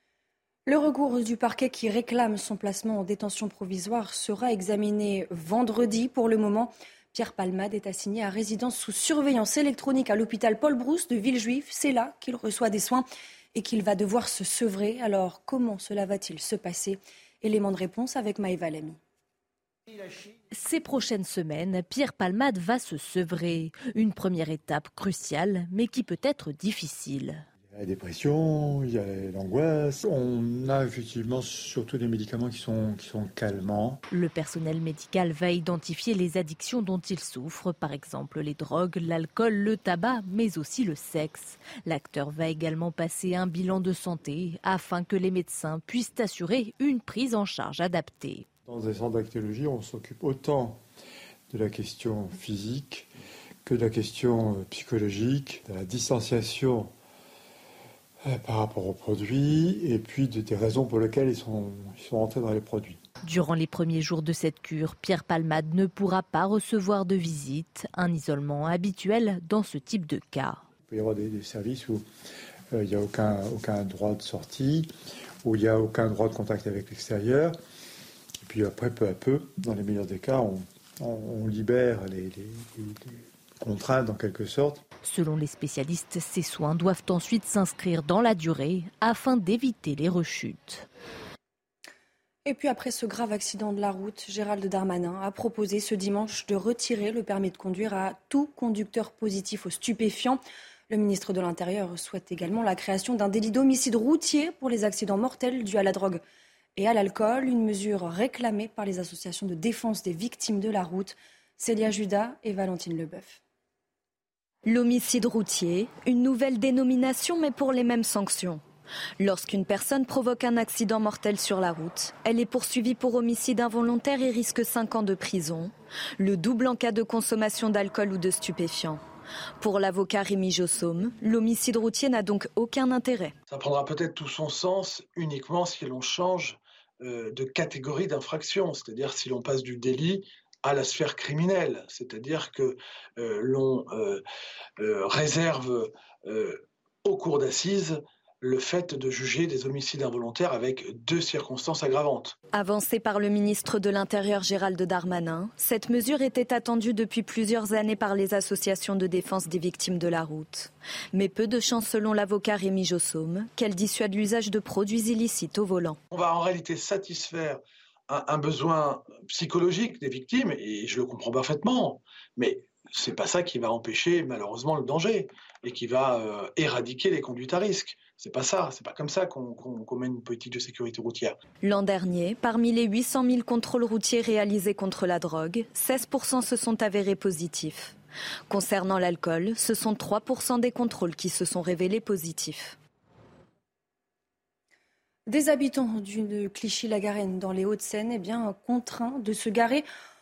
Le recours du parquet qui réclame son placement en détention provisoire sera examiné vendredi. Pour le moment, Pierre Palmade est assigné à résidence sous surveillance électronique à l'hôpital Paul Brousse de Villejuif. C'est là qu'il reçoit des soins et qu'il va devoir se sevrer. Alors comment cela va-t-il se passer? Élément de réponse avec Maëva Lamy. Ces prochaines semaines, Pierre Palmade va se sevrer. Une première étape cruciale, mais qui peut être difficile. Il y a la dépression, il y a l'angoisse. On a effectivement surtout des médicaments qui sont, qui sont calmants. Le personnel médical va identifier les addictions dont il souffre, par exemple les drogues, l'alcool, le tabac, mais aussi le sexe. L'acteur va également passer un bilan de santé afin que les médecins puissent assurer une prise en charge adaptée. Dans des centres d'actéologie, on s'occupe autant de la question physique que de la question psychologique, de la distanciation par rapport aux produits et puis de, des raisons pour lesquelles ils sont, ils sont entrés dans les produits. Durant les premiers jours de cette cure, Pierre Palmade ne pourra pas recevoir de visite, un isolement habituel dans ce type de cas. Il peut y avoir des, des services où euh, il n'y a aucun, aucun droit de sortie, où il n'y a aucun droit de contact avec l'extérieur. Et puis après, peu à peu, dans les meilleurs des cas, on, on, on libère les, les, les contraintes en quelque sorte. Selon les spécialistes, ces soins doivent ensuite s'inscrire dans la durée afin d'éviter les rechutes. Et puis après ce grave accident de la route, Gérald Darmanin a proposé ce dimanche de retirer le permis de conduire à tout conducteur positif aux stupéfiants. Le ministre de l'Intérieur souhaite également la création d'un délit d'homicide routier pour les accidents mortels dus à la drogue et à l'alcool, une mesure réclamée par les associations de défense des victimes de la route, Célia Judas et Valentine Leboeuf. L'homicide routier, une nouvelle dénomination mais pour les mêmes sanctions. Lorsqu'une personne provoque un accident mortel sur la route, elle est poursuivie pour homicide involontaire et risque 5 ans de prison, le double en cas de consommation d'alcool ou de stupéfiants. Pour l'avocat Rémi Jossaume, l'homicide routier n'a donc aucun intérêt. Ça prendra peut-être tout son sens uniquement si l'on change euh, de catégorie d'infraction, c'est-à-dire si l'on passe du délit à la sphère criminelle, c'est-à-dire que euh, l'on euh, euh, réserve au cours d'assises le fait de juger des homicides involontaires avec deux circonstances aggravantes. Avancée par le ministre de l'Intérieur Gérald Darmanin, cette mesure était attendue depuis plusieurs années par les associations de défense des victimes de la route. Mais peu de chance selon l'avocat Rémi Jossaume qu'elle dissuade l'usage de produits illicites au volant. On va en réalité satisfaire un, besoin psychologique des victimes, et je le comprends parfaitement, mais c'est pas ça qui va empêcher malheureusement le danger et qui va euh, éradiquer les conduites à risque. C'est pas ça, c'est pas comme ça qu'on qu qu mène une politique de sécurité routière. L'an dernier, parmi les 800 000 contrôles routiers réalisés contre la drogue, 16% se sont avérés positifs. Concernant l'alcool, ce sont 3% des contrôles qui se sont révélés positifs. Des habitants du Clichy-la-Garenne dans les Hauts-de-Seine, eh bien, contraints de se garer